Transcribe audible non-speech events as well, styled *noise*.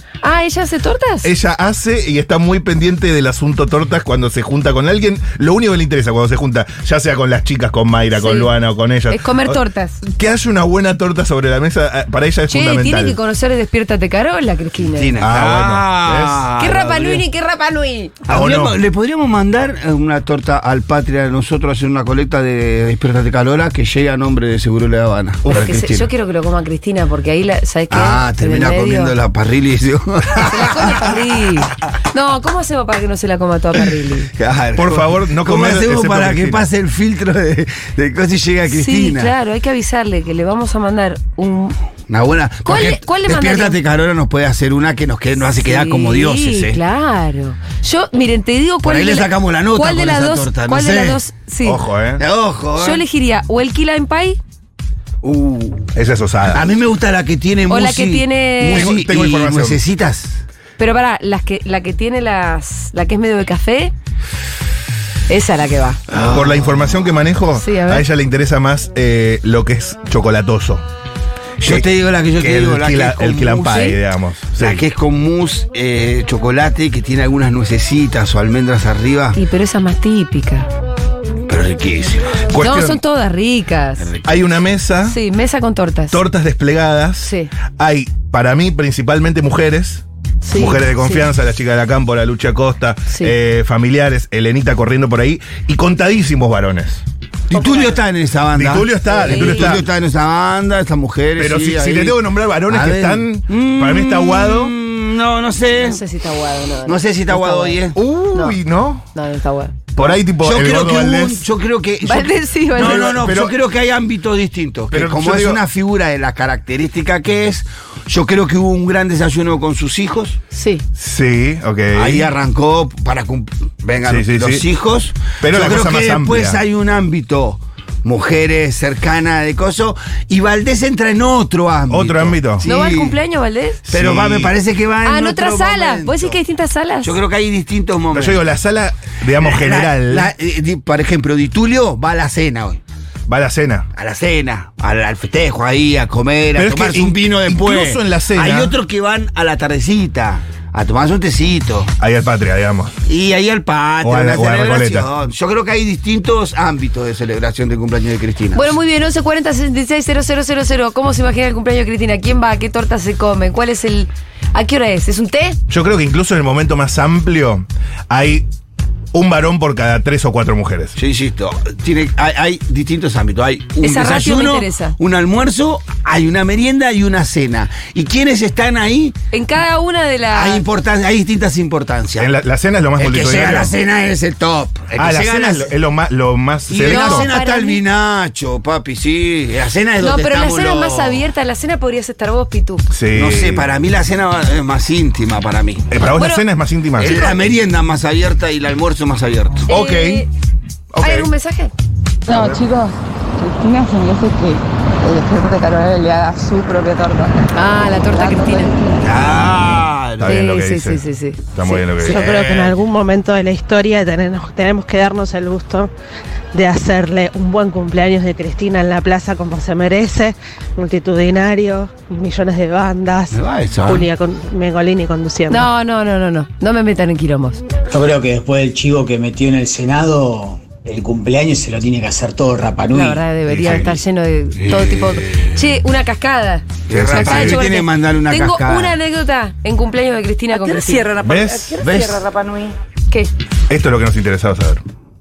Ah, ¿ella hace tortas? Ella hace y está muy pendiente del asunto tortas cuando se junta con alguien. Lo único que le interesa cuando se junta, ya sea con las chicas, con Mayra, Sí. con Luana o con ellas. Es comer tortas. Que haya una buena torta sobre la mesa, eh, para ella es Che, fundamental. tiene que conocer Despiértate Carola, Cristina. Cristina. Ah, ¿Qué Ah, Rapa Gabriel. Nui ni qué Rapa Nui? Ah, ¿o no? Podríamos- Le podríamos mandar eh, una torta al Patria de nosotros, hacer una colecta de Despiértate Calora que llegue a nombre de Seguro de La Habana. Pero para que se- Cristina. yo quiero que lo coma Cristina porque ahí, la, ¿sabes qué? Ah, En termina el medio- comiendo la parrilla y digo, Se la come Parrilli. No, ¿cómo hacemos para que no se la coma toda Parrilli? Ah, Claro. Por favor, no ¿Cómo comer hacemos excepto para que Cristina? pase el filtro de, de cosas y llegue a *laughs* Cristina? Sí, claro, hay que avisarle que le vamos a mandar un. Una buena. ¿Cuál le- porque cuál le Despiértate, mandaría? Carola nos puede hacer una que nos, Eh, que, nos hace quedar Sí, como dioses, ¿eh? Claro. Yo, miren, te digo Por cuál. ahí de le sacamos la nota ¿Cuál de con las esa dos? torta, no ¿Cuál de sé. las dos? Sí. Ojo, ¿eh? Ojo, ¿eh? Yo elegiría o el Key Lime Pie Uh, Esa es osada. a mí me gusta la que tiene O la musi- que tiene- musi Tengo y información. nuecesitas. Pero pará, las que, la que tiene las. La que es medio de café. Esa es la que va. Por la información que manejo, Sí, a a, ver. ella le interesa más eh, lo que es chocolatoso. Yo Que- te digo la que yo que te el digo, la quila- que es con el quilampay, mousse, digamos. La Sí. que es con mousse, eh, chocolate, que tiene algunas nuecesitas o almendras arriba. Y pero esa es más típica. Pero riquísima. Cuestión, No, son todas ricas. Hay una mesa, Sí, mesa con tortas. tortas desplegadas. Sí. Hay, para mí, principalmente mujeres. Sí, mujeres de sí. confianza, la chica de la campo, la Lucha Costa, Sí. eh, familiares, Elenita corriendo por ahí, y contadísimos varones. Y Tulio está en esa banda. Di Tulio está, Di Di Tulio Tulio está. está en esa banda, estas mujeres. Pero sí, si, si ahí. te tengo que nombrar varones A que ver. están, para mí está Guado. Mm, No, no sé. No sé si está guado, no. No sé si está guado hoy, ¿eh? Uy, ¿no? No, no está guado. Por ahí tipo Yo el creo, Gordo que hubo un- Valdés. yo creo que. yo- Valdés sí, Valdés. No, no, no. Pero- yo creo que hay ámbitos distintos. que Pero yo como es digo- una figura de la característica que es, yo creo que hubo un gran desayuno con sus hijos. Sí. Sí, ok. Ahí arrancó para cumplir. Vengan Sí, sí, los sí. hijos. Pero yo la creo cosa que más después amplia. hay un ámbito. Mujeres cercanas de coso. Y Valdés entra en otro ámbito. Otro ámbito. ¿No va Sí. al cumpleaños, Valdés? Pero Sí. va, me parece que va en. Ah, en otro otra sala. momento. ¿Vos decís que hay distintas salas? Yo creo que hay distintos Pero momentos. yo digo, la sala, digamos, La- general, la- eh, di- por ejemplo, Di Tulio va a la cena hoy. va a la cena. A la cena, al, al festejo ahí, a comer, Pero es a que tomarse in- un vino después. incluso en la cena- Hay otros que van a la tardecita, a tomarse un tecito. Ahí al patria, digamos. Y ahí al patio, O a a la- la, o a la celebración. Recoleta. Yo creo que hay distintos ámbitos de celebración del cumpleaños de Cristina. Bueno, muy bien, 1140 000. ¿Cómo se imagina el cumpleaños de Cristina? ¿Quién va? ¿Qué torta se come? ¿Cuál es el.? ¿A qué hora es? ¿Es un té? Yo creo que incluso en el momento más amplio hay un varón por cada tres o cuatro mujeres. yo insisto, tiene, hay, hay distintos ámbitos. Hay un Esa ratio me desayuno, interesa. un almuerzo, hay una merienda y una cena. ¿Y quiénes están ahí? En cada una de las. Hay, importan- hay distintas importancias. En la, la cena es lo más El que llega a multitudinario. la cena es el top. El ah, que la llega a cena es lo, es lo más, lo más Y en No, la selecto. cena para está el mí- vinacho, papi, sí. La cena es no, donde pero la estamos cena es los- más abierta. La cena podrías estar vos, Pitu. Sí. No sé, para mí la cena va- es más íntima para mí. Eh, para vos Bueno, la cena es más íntima. Es la merienda más abierta y el almuerzo más abierto. Ok. Ok. Eh, ¿Hay algún mensaje? No, chicos, Cristina se merece que el después de Carola le haga su propia torta. Ah, la torta Cristina. Está Claro. bien lo que Sí, sí, sí, dice. sí, sí. Está Sí, muy bien lo que sí. dice. Yo creo Eh, que en algún momento de la historia tenemos, tenemos que darnos el gusto de hacerle un buen cumpleaños de Cristina en la plaza como se merece, multitudinario, millones de bandas, Me va esa, ¿eh? Julia con, Mengolini conduciendo. No, no, no, no, no. No me metan en quilombos. Yo creo que después del chivo que metió en el Senado, el cumpleaños se lo tiene que hacer todo Rapanui. La verdad, debería sí. estar lleno de todo tipo. Che, una cascada. Sí, sí, Cascada sí. de Sí, chocolate. tiene que mandar una Tengo cascada. una anécdota en cumpleaños de Cristina con Cristina. ¿Ves? ¿Ves? ¿Qué? Esto es lo que nos interesaba saber.